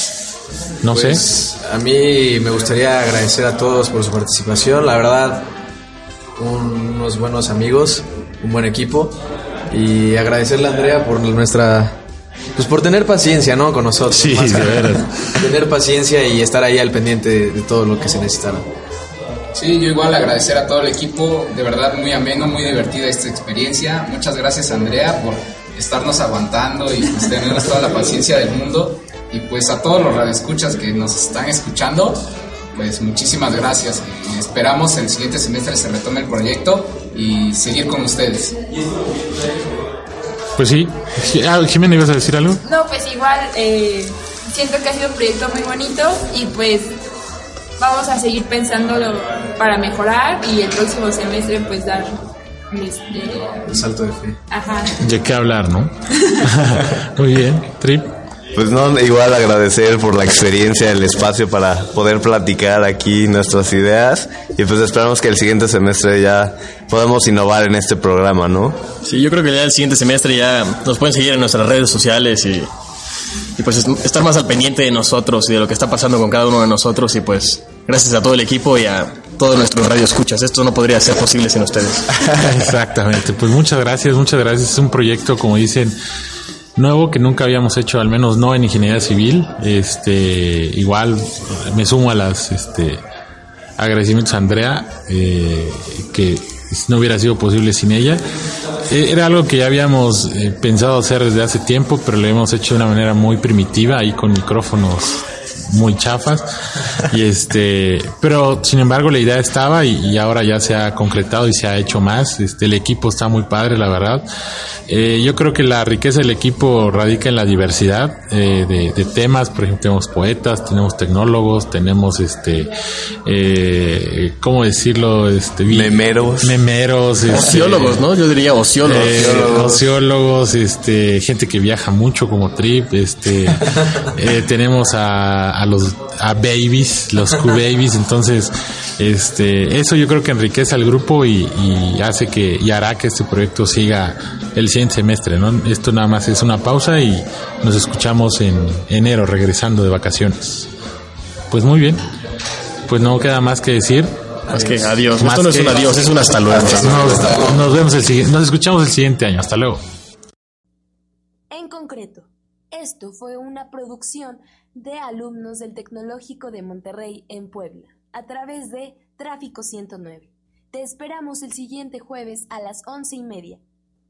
No sé. Pues, a mí me gustaría agradecer a todos por su participación. La verdad, un- unos buenos amigos, un buen equipo. Y agradecerle a Andrea por nuestra. Pues por tener paciencia, ¿no? Con nosotros. Sí, Más que de nada. veras. Tener paciencia y estar ahí al pendiente de, de todo lo que se necesitara. Sí, yo igual agradecer a todo el equipo, de verdad muy ameno, muy divertida esta experiencia. Muchas gracias Andrea por estarnos aguantando y pues, tenernos toda la paciencia del mundo. Y pues a todos los radioescuchas que nos están escuchando, pues muchísimas gracias. Y esperamos el siguiente semestre se retome el proyecto y seguir con ustedes. Pues sí. Ah, Jimena, ¿ibas a decir algo? No, pues igual eh, siento que ha sido un proyecto muy bonito y pues vamos a seguir pensándolo para mejorar y el próximo semestre pues dar este, El salto de fe. ajá. De qué hablar, ¿no? Muy bien. Trip. Pues no, igual agradecer por la experiencia, el espacio para poder platicar aquí nuestras ideas y pues esperamos que el siguiente semestre ya podamos innovar en este programa, ¿no? Sí, yo creo que ya el siguiente semestre ya nos pueden seguir en nuestras redes sociales y, y pues est- estar más al pendiente de nosotros y de lo que está pasando con cada uno de nosotros. Y pues gracias a todo el equipo y a todos nuestros radioescuchas. Esto no podría ser posible sin ustedes. Exactamente, pues muchas gracias, muchas gracias. Es un proyecto, como dicen, nuevo que nunca habíamos hecho, al menos no en ingeniería civil. Este, igual me sumo a las este, agradecimientos a Andrea, eh, que no hubiera sido posible sin ella. Eh, Era algo que ya habíamos eh, pensado hacer desde hace tiempo, pero lo hemos hecho de una manera muy primitiva, ahí con micrófonos muy chafas. Y este, pero sin embargo la idea estaba y, y ahora ya se ha concretado y se ha hecho más. Este, el equipo está muy padre, la verdad. Eh, yo creo que la riqueza del equipo radica en la diversidad eh, de, de temas. Por ejemplo, tenemos poetas, tenemos tecnólogos, tenemos este, eh, ¿cómo decirlo? Este, vi- Memeros. Memeros. este, Ociólogos, ¿no? Yo diría ociólogos. eh, sociólogos, este, gente que viaja mucho como Trip, este, eh, tenemos a, a los a babies, los Q babies, entonces, este, eso yo creo que enriquece al grupo y, y hace que y hará que este proyecto siga el siguiente semestre, ¿no? Esto nada más es una pausa y nos escuchamos en enero regresando de vacaciones. Pues muy bien, pues no queda más que decir. Más que adiós. Más Esto no es que- un adiós, es un hasta luego. Pues Nos, nos vemos el siguiente, nos escuchamos el siguiente año. Hasta luego. En concreto, esto fue una producción de alumnos del Tecnológico de Monterrey en Puebla, a través de Tráfico 109. Te esperamos el siguiente jueves a las once y media.